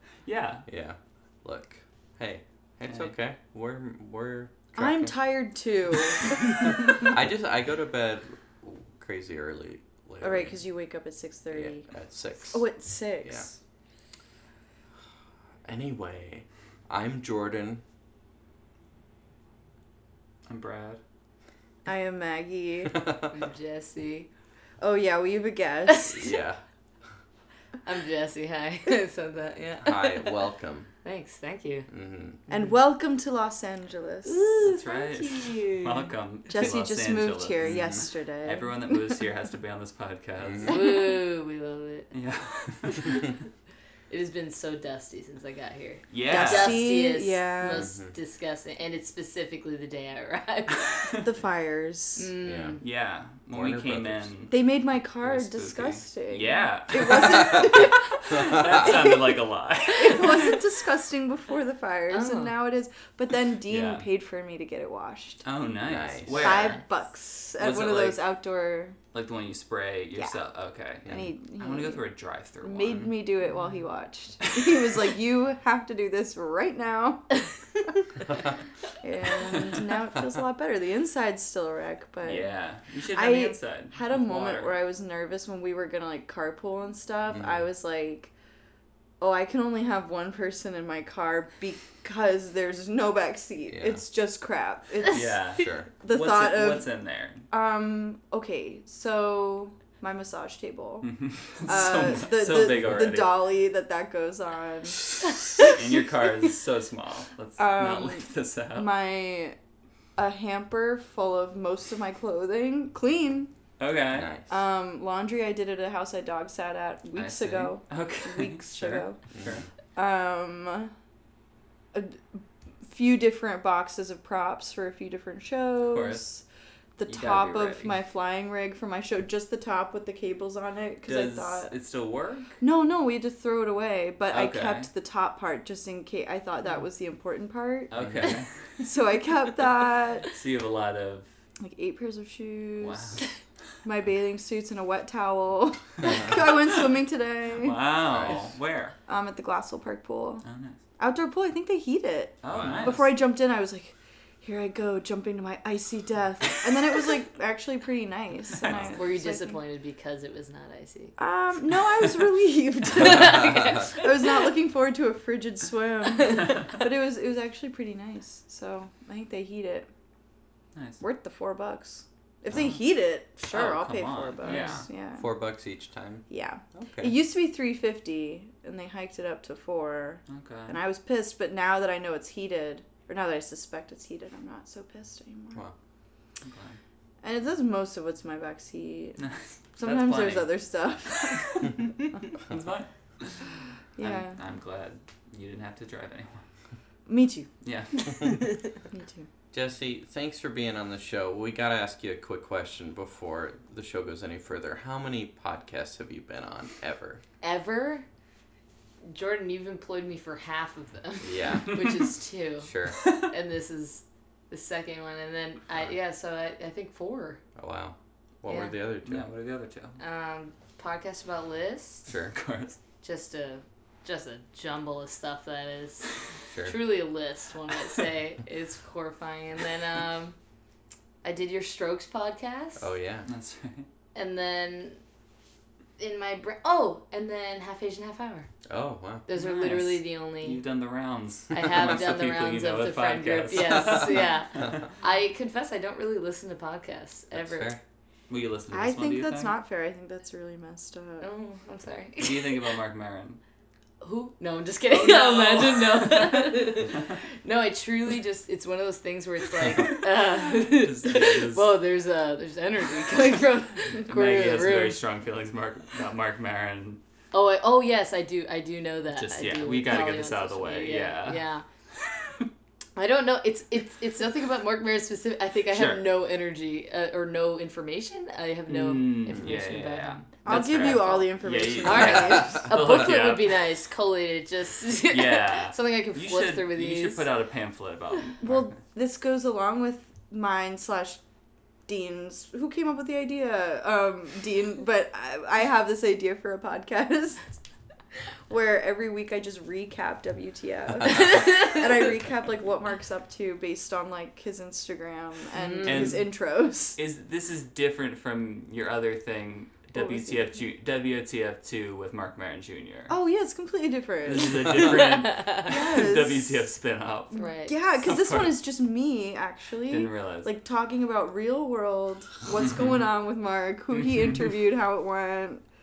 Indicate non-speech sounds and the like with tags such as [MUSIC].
yeah. Yeah. Look. Hey. It's Hey. okay. We're we're. tracking. I'm [LAUGHS] tired too. I just I go to bed crazy early. Lately. All right, because you wake up at six Yeah, thirty. at six. Oh, at six. Anyway, I'm Jordan. [LAUGHS] I'm Brad. I am Maggie. [LAUGHS] I'm Jesse. Oh yeah, well you've [LAUGHS] a guest. yeah. I'm [LAUGHS] Jesse. Hi. I said [LAUGHS] that. Yeah. [LAUGHS] Hi. Welcome. Thanks. Thank you. hmm and welcome to Los Angeles. That's right. you. Welcome. to Jesse Los just moved Angeles. here Mhm. yesterday. Everyone that moves here has to be on this [LAUGHS] podcast. Mhm. [LAUGHS] Woo, we love it. [LAUGHS] yeah. It has been so dusty since I got here. yeah. Mm-hmm. Dusty, Dustiest, yeah. most disgusting, and it's specifically the day I [LAUGHS] arrived. [LAUGHS] the fires. Mm. Yeah. [LAUGHS] Yeah. When Warner we came Brothers. in. They made my car It was spooky. disgusting. Yeah. It wasn't. [LAUGHS] [LAUGHS] that sounded like a lie. it wasn't disgusting before the fires, Oh. and now it is. But then Dean Yeah. paid for me to get it washed. Oh, nice. Nice. Where? Five bucks at Was one it of like- those outdoor. Like the one you spray yourself. Okay. yeah. And he, I want to he go through a drive-through. made one. me do it while he watched. [LAUGHS] he was like, "You have to do this right now," and now it feels a lot better. The inside's still a wreck, but Yeah. You should I have the inside. had a with moment water. where I was nervous when we were gonna like carpool and stuff. I was like, "Oh, I can only have one person in my car because there's no back seat. Yeah. It's just crap." [LAUGHS] It's Yeah. [LAUGHS] Sure. the what's thought in, of what's in there. um. Okay, so my massage table. [LAUGHS] Uh, so mu- the, so the, big already. the dolly that that goes on and your car is [LAUGHS] so small. Let's not Um, leave this out. my a hamper full of most of my clothing clean okay. Nice. um laundry i did at a house i dog sat at I weeks see. [LAUGHS] ago Okay. weeks sure. ago Sure. um a d- few different boxes of props for a few different shows course. the You gotta top be of ready. my flying rig for my show just the top with the cables on it because i Does thought it still work? no no we had to throw it away but i Okay. Mm. kept the top part just in case i thought that was the important Mm-hmm. part [LAUGHS] Okay. [LAUGHS] so i kept that so you have a lot of. like eight pairs of shoes, Wow. my bathing suits, and a wet [LAUGHS] towel. [LAUGHS] I went swimming today Wow. Nice. Where? um, at the Glassell Park pool. Oh, nice. Outdoor pool, I think they heat it. Oh, Wow. nice. [LAUGHS] Before I [LAUGHS] jumped in, I was like, here I go, jumping to my icy death. And then it was like actually pretty [LAUGHS] nice. and I [LAUGHS] Were you was like- disappointed because it was not icy? [LAUGHS] Um, no, I was [LAUGHS] relieved. [LAUGHS] I was not looking forward to a frigid [LAUGHS] swim, but it was it was actually pretty nice. So I think they heat it. nice. Worth the four bucks. If they heat it, sure, Oh, I'll come pay four on. bucks. Yeah. yeah. Four bucks each time. Yeah. It Okay. used to be 350 and they hiked it up to 4 Okay. and I was pissed but now that I know it's heated or now that I suspect it's heated I'm not so pissed anymore. Wow. okay. [LAUGHS] And it does most of what's my back seat. Nice. Sometimes there's plenty. other [LAUGHS] stuff. That's fine. yeah. I'm, I'm glad you didn't have to drive anymore. Me too. Yeah. Me too. Jesse, thanks for being on the show. We gotta ask you a quick question before the show goes any further. How many podcasts have you been on ever? Ever? Jordan, you've employed me for half of them. [LAUGHS] Yeah. [LAUGHS] Which is two. Sure. And this is the second one. And then, I yeah, so I, I think four. Oh wow. What were Yeah. the other two? yeah. What are the other two? Um, podcast about lists. Sure. Of course. Just a, just a jumble of stuff that is. Sure. truly a list one might say [LAUGHS] it's horrifying and then um i did your strokes podcast Oh yeah. That's right. and then in my brain oh and then half asian half hour Oh wow. those are Nice. literally the only You've done the rounds. i have amongst done the, people you rounds know of with the friend group podcasts. [LAUGHS] yes yeah i confess i don't really listen to podcasts That's ever fair. Will you listen to this I one? do think you that's think? not fair. I think that's really messed up. oh i'm sorry What do you think about Mark [LAUGHS] Maron? [LAUGHS] Who? No, I'm just Oh, kidding. no. [LAUGHS] Imagine [LAUGHS] no. [LAUGHS] no, I truly just—it's one of those things where [LAUGHS] it's like, uh, Just- [LAUGHS] just- whoa, there's uh, there's energy [LAUGHS] coming from the corner Maggie of has the room. very strong feelings Mark, about Mark Maron. Oh, I, oh yes, I do. I do know that. Just, I yeah, do we gotta follow get this you on out of the social way, media. yeah. Yeah. I don't know. It's it's it's nothing about Mark Maron specific. I think I Sure. have no energy uh, or no information. I have [LAUGHS] no Mm, yeah, information yeah, about yeah. [LAUGHS] him. I'll That's give fair. you all the information. yeah. All right. [LAUGHS] Alright. A We'll hook booklet you would up. be nice, collated, just [LAUGHS] Yeah. something I can You flip should, through with you ease. should [LAUGHS] put out a pamphlet about [LAUGHS] Well, this goes along with mine slash Dean's. Who came up with the idea? Um, Dean, but I, I have this idea for a podcast [LAUGHS] where every week I just recap WTF. [LAUGHS] and I recap like what Mark's up to based on like his Instagram and, Mm. his intros. is this is different from your other thing What was it? WTF ju- WTF two with Mark Maron Jr. Oh yeah, it's completely This different. is a [LAUGHS] different [LAUGHS] Yes. WTF spin off. [LAUGHS] right. [LAUGHS] Yeah, because this one Sorry. is just me actually. Didn't realize. like talking about real world, what's going on with Mark, who he interviewed, how it went,